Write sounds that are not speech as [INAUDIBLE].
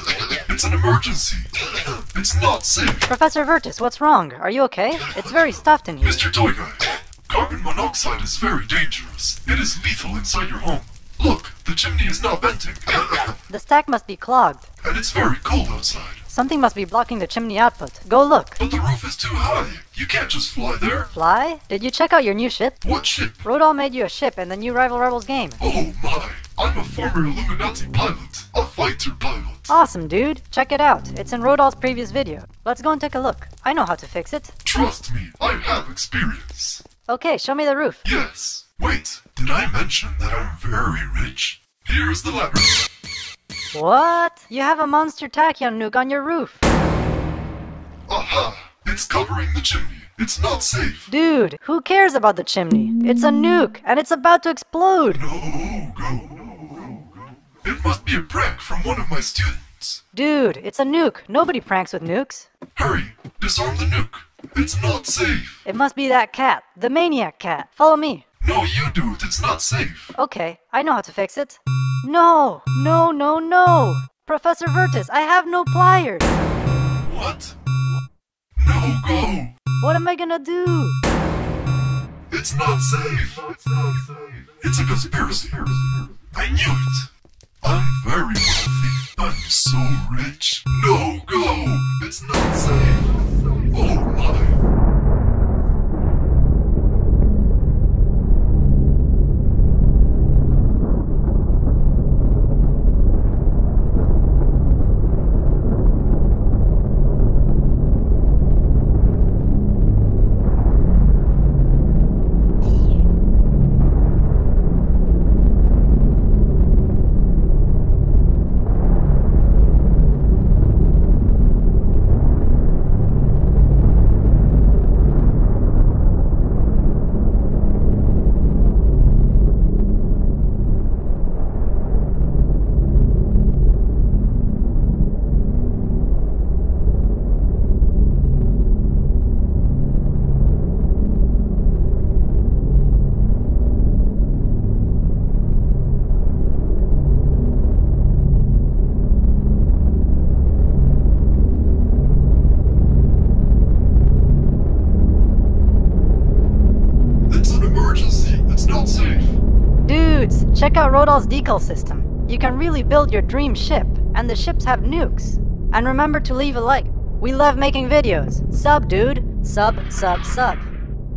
It's an emergency. [LAUGHS] It's not safe. Professor Vertice, what's wrong? Are you okay? It's very stuffed in here. Mr. Toy carbon monoxide is very dangerous. It is lethal inside your home. Look, the chimney is now venting. [LAUGHS] The stack must be clogged. and it's very cold outside. Something must be blocking the chimney output. Go look. But the roof is too high. You can't just fly there. Fly? Did you check out your new ship? What ship? Rodol made you a ship in the new Rival Rebels game. Oh my! I'm a former Illuminati pilot. A fighter pilot. Awesome, dude. Check it out. It's in Rodol's previous video. Let's go and take a look. I know how to fix it. Trust me, I have experience. Okay, show me the roof. Yes. Wait, did I mention that I'm very rich? Here's the ladder. What? You have a monster tachyon nuke on your roof. Aha! It's covering the chimney. It's not safe. Dude, who cares about the chimney? It's a nuke, and it's about to explode. No, go. It must be a prank from one of my students. Dude, it's a nuke. Nobody pranks with nukes. Hurry, disarm the nuke. It's not safe. It must be that cat, the maniac cat. Follow me. No, you do it. It's not safe. Okay, I know how to fix it. No, no, no, no! Professor Vertice, I have no pliers! What? No, go. What am I gonna do? It's not safe. It's not safe. It's a conspiracy. I knew it. I'm very wealthy. I'm so rich. No, go. It's not safe. Oh my. It's an emergency. It's not safe. Dudes, check out Rodol's decal system. You can really build your dream ship, and the ships have nukes. And remember to leave a like. We love making videos. Sub, dude. Sub, sub, sub.